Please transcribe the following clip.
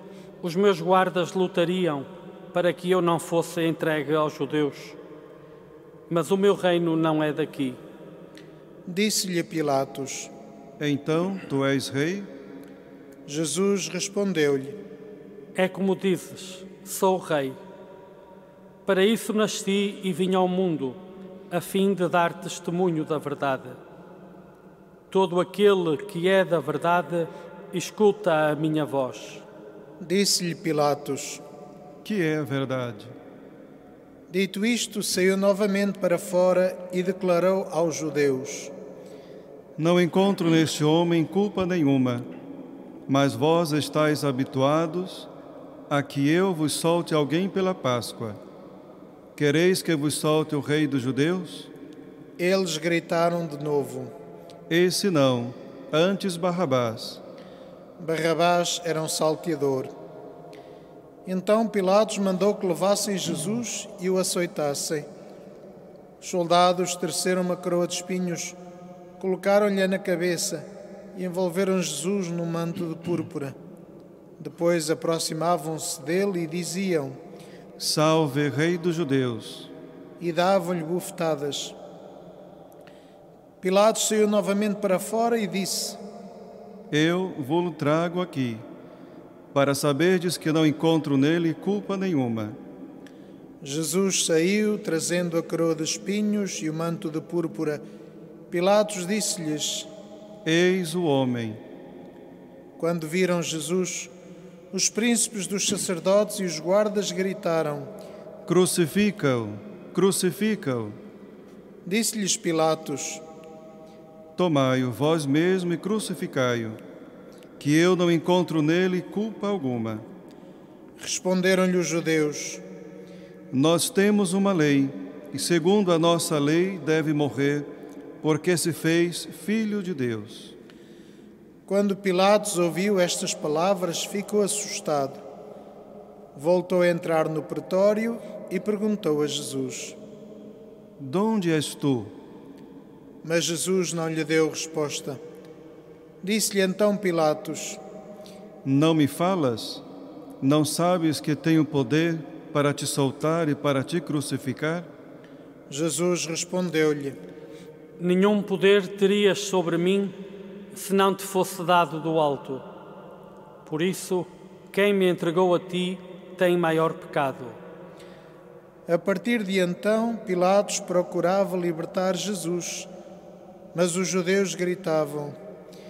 os meus guardas lutariam para que eu não fosse entregue aos judeus. Mas o meu reino não é daqui. Disse-lhe Pilatos: Então tu és rei? Jesus respondeu-lhe: É como dizes, sou rei. Para isso nasci e vim ao mundo, a fim de dar testemunho da verdade. Todo aquele que é da verdade, escuta a minha voz. Disse-lhe Pilatos: Que é a verdade? Dito isto, saiu novamente para fora e declarou aos judeus: Não encontro neste homem culpa nenhuma, mas vós estáis habituados a que eu vos solte alguém pela Páscoa. Quereis que vos solte o rei dos judeus? Eles gritaram de novo: Esse não, antes Barrabás. Barrabás era um salteador. Então Pilatos mandou que levassem Jesus e o açoitassem. Os soldados terceram uma coroa de espinhos, colocaram-lhe na cabeça e envolveram Jesus num manto de púrpura. Depois aproximavam-se dele e diziam: Salve, Rei dos Judeus! E davam-lhe bufetadas. Pilatos saiu novamente para fora e disse: Eu vou-lo trago aqui, para saberdes que não encontro nele culpa nenhuma. Jesus saiu, trazendo a coroa de espinhos e o manto de púrpura. Pilatos disse-lhes: Eis o homem. Quando viram Jesus, os príncipes dos sacerdotes e os guardas gritaram: Crucifica-o! Crucifica-o! Disse-lhes Pilatos: Tomai-o vós mesmo e crucificai-o, que eu não encontro nele culpa alguma. Responderam-lhe os judeus: Nós temos uma lei, e segundo a nossa lei deve morrer, porque se fez filho de Deus. Quando Pilatos ouviu estas palavras, ficou assustado. Voltou a entrar no pretório e perguntou a Jesus: De onde és tu? Mas Jesus não lhe deu resposta. Disse-lhe então Pilatos: Não me falas? Não sabes que tenho poder para te soltar e para te crucificar? Jesus respondeu-lhe: Nenhum poder terias sobre mim se não te fosse dado do alto. Por isso, quem me entregou a ti tem maior pecado. A partir de então, Pilatos procurava libertar Jesus, mas os judeus gritavam: